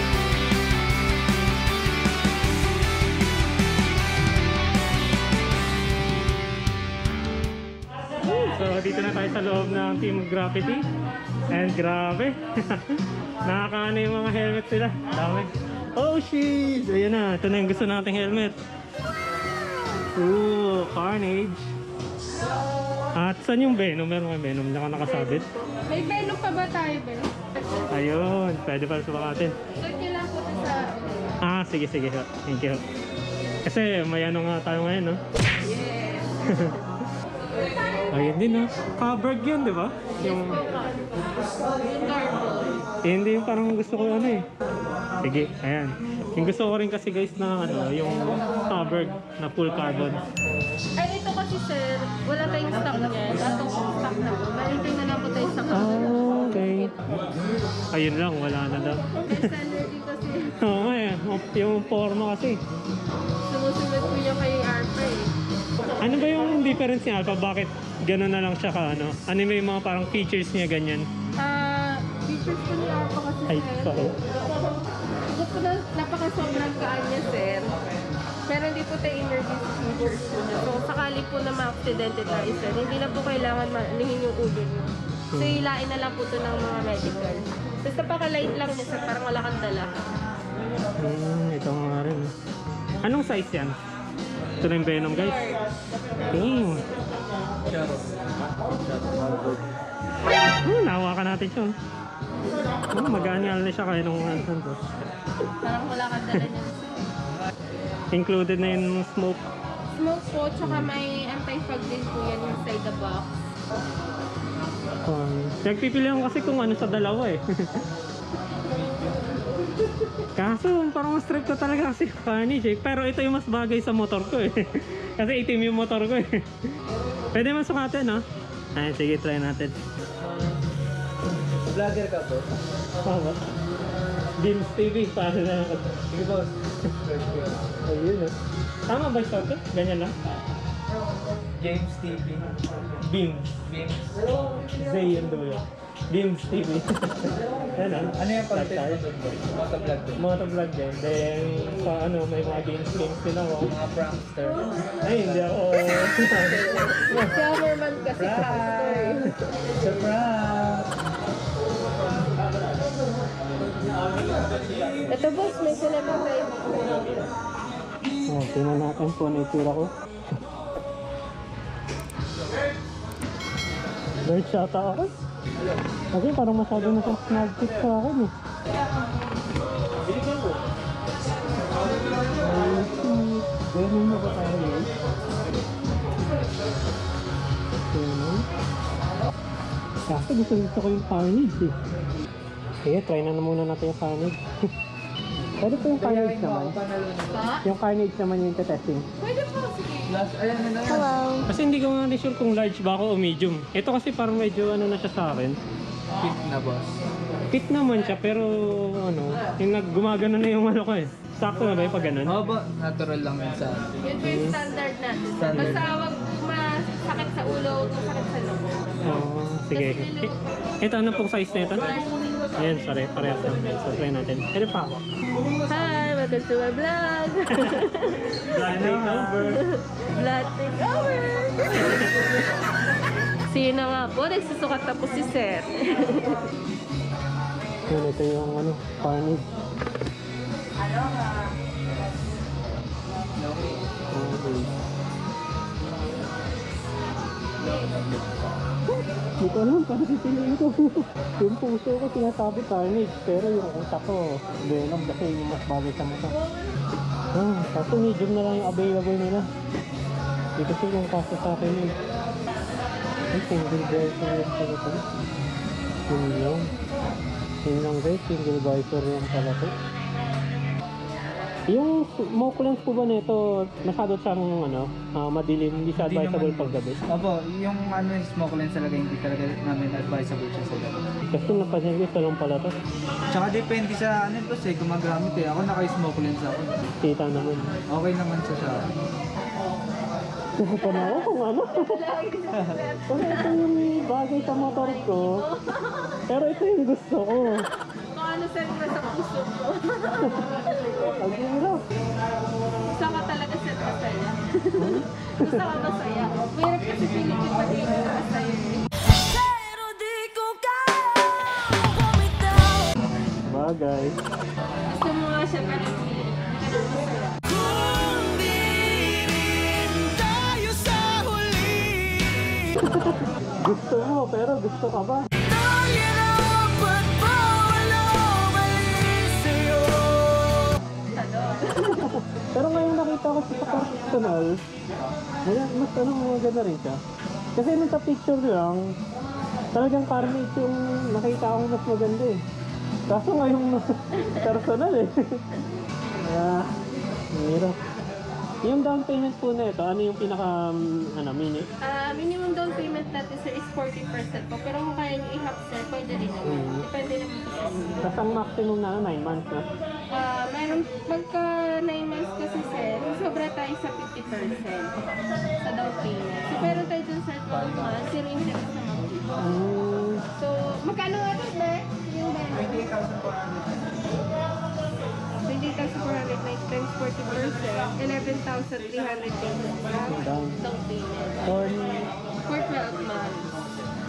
So, dito na tayo sa loob ng Team Gravity. And grabe. Nakakaano yung mga helmet sila. Dami. Oh, sheesh! Ayan na. Ito na yung gusto nating helmet. Ooh, Carnage. At saan yung Venom? Meron may Venom na nakasabit. May venom pa ba tayo, Ben? Ayun, pwede. So, kailangan ko to sa... Ah, sige, sige. Thank you. Kasi may ano nga tayo ngayon, no? Yes. Ayun din, no? Covered yun, di ba? Yung... Eh, hindi yung parang gusto ko ano eh. Sige, ayan. Yung gusto ko rin kasi guys na ano, yung covered na full carbon. Ay, ito kasi sir, wala tayong stock niyan. Atong stock na po. Malintay na lang po tayo sa Ah, okay. Ayun lang, wala na daw. Eh, yung forma kasi. Sumusunod po niya kay Arpa eh. Ano ba yung difference niya Alpha? Bakit gano'n na lang siya ka ano? Ano ba yung mga parang features niya ganyan? Ah, features po ni Arpa kasi Ay, sir. sorry. Bukod po na napaka-sobrang gaan niya sir. Pero hindi po tayo introduce features po niya. So, sakali po na ma-accidente tayo sir, hindi na po kailangan maanihin yung ulo niyo. So, hilain na lang po to ng mga medical. Basta napaka-light lang niya sir, parang wala kang dala. Hmm, ito nga rin. Anong size yan? Ito na yung Venom guys. Damn. Hmm, nahawakan natin siya. Hmm, mag-anyal na siya kaya nung ano to. Parang wala kang dala. Included na yung smoke. Smoke po, tsaka may anti-fog din po yan inside the box. Um, nagpipili ako kasi kung ano sa dalawa eh. Kaso parang mas trip ko talaga kasi Carnage eh. Pero ito yung mas bagay sa motor ko eh. kasi itim yung motor ko eh. Pwede man sukatin no? Ay, sige try natin. Vlogger ka po? Tama. Beams TV, paano na ako. Sige boss. Ayun eh. Tama ba ito? Ganyan lang? James TV. Beams. Beams. Zay yung dulo. Beams TV. Yan ah. Ano yung content mo doon? Motovlog din. Motovlog din. Then, sa ano, may mga games games din ako. Mga prankster. Ay, hindi ako. Cameraman kasi prankster. Sa prank! Ito boss, may celebrate. oh, tingnan natin po ano itsura ko. Bird shot ako. Kasi parang masyado na siyang snag fit sa akin eh. Ay, shit. Ganun na ba tayo eh? Ganun. Kaso gusto gusto ko yung carnage eh. Sige, try na, na muna natin yung carnage. Pwede po yung carnage naman. Pa? Yung carnage naman yung testing. Pwede po, sige. Last, ayan na lang. Hello. Kasi hindi ko nga sure kung large ba ako o medium. Ito kasi parang medyo ano na siya sa akin. Fit na boss. Fit naman siya pero ano, yung naggumagano na yung ano ko eh. Sakto na ba yung pag ganun? Oo ba? Natural lang yun sa Yun po yung standard natin. Standard. Basta huwag masakit sa ulo, huwag masakit sa loob. Oo, sige. Eh, Ito ano pong size na ito? Ayan, sorry, parehas lang. So try natin. Ito pa ako. Hi, welcome to my vlog. Blind over. vlog takeover. Sino nga po, nagsusukat na po si Sir. Yun, ito yung ano, carnage. Okay. Hindi ko alam paano pipiliin ko. yung puso ko sinasabi carnage, pero yung utak ko, venom kasi yung mas bagay sa mata. Ah, kaso medium na lang yung available nila. Hindi kasi yung kaso sa akin yun. Ay, single visor yung pala to. Yun lang. Yun lang guys, single visor yung pala to. Yung smoke lens po ba nito, masyado siyang ano, ah, madilim, hindi siya Hindi advisable naman. pag gabi. Opo, yung ano yung smoke lens talaga hindi talaga namin advisable siya sa gabi. Kasi napansin ko, ito lang pala to. Tsaka depende sa ano boss eh, gumagamit eh. Ako naka-smoke lens ako. Kita naman. Okay naman siya sa akin. Ito na ako kung ano. Kasi ito yung bagay sa motor ko. Pero ito yung gusto ko. Kung ano sir na sa puso ko. Gusto ka masaya. Mahirap kasi pilitin pa din yung masaya. Pero di ko kaya bumitaw Bagay. Gusto mo nga siya pero hindi ka na masaya. Gusto mo, pero gusto ka ba? Pero ngayon nakita ko sa personal, wala, mas ano, maganda rin siya. Kasi nung sa picture lang, talagang carnage yung nakita ko mas maganda eh. Kaso ngayon personal eh. Kaya, hirap. Yung down payment po na ito, ano yung pinaka, um, ano, mini? Ah, minimum down payment natin sir is 40% po. Pero kung kaya niyo i-half sir, pwede rin naman. Mm. Depende naman po. Tapos ang maximum na, 9 months na. Ah, mayroon pagka 9 months kasi sir, sobra tayo sa 50% sa down payment. So, pero tayo dun sir 12 months, zero interest naman po. Mm, So, magkano nga ito, Be? Yung Be? 20,400 40%, 11,300 pesos lang down. down payment. For, For 12 months.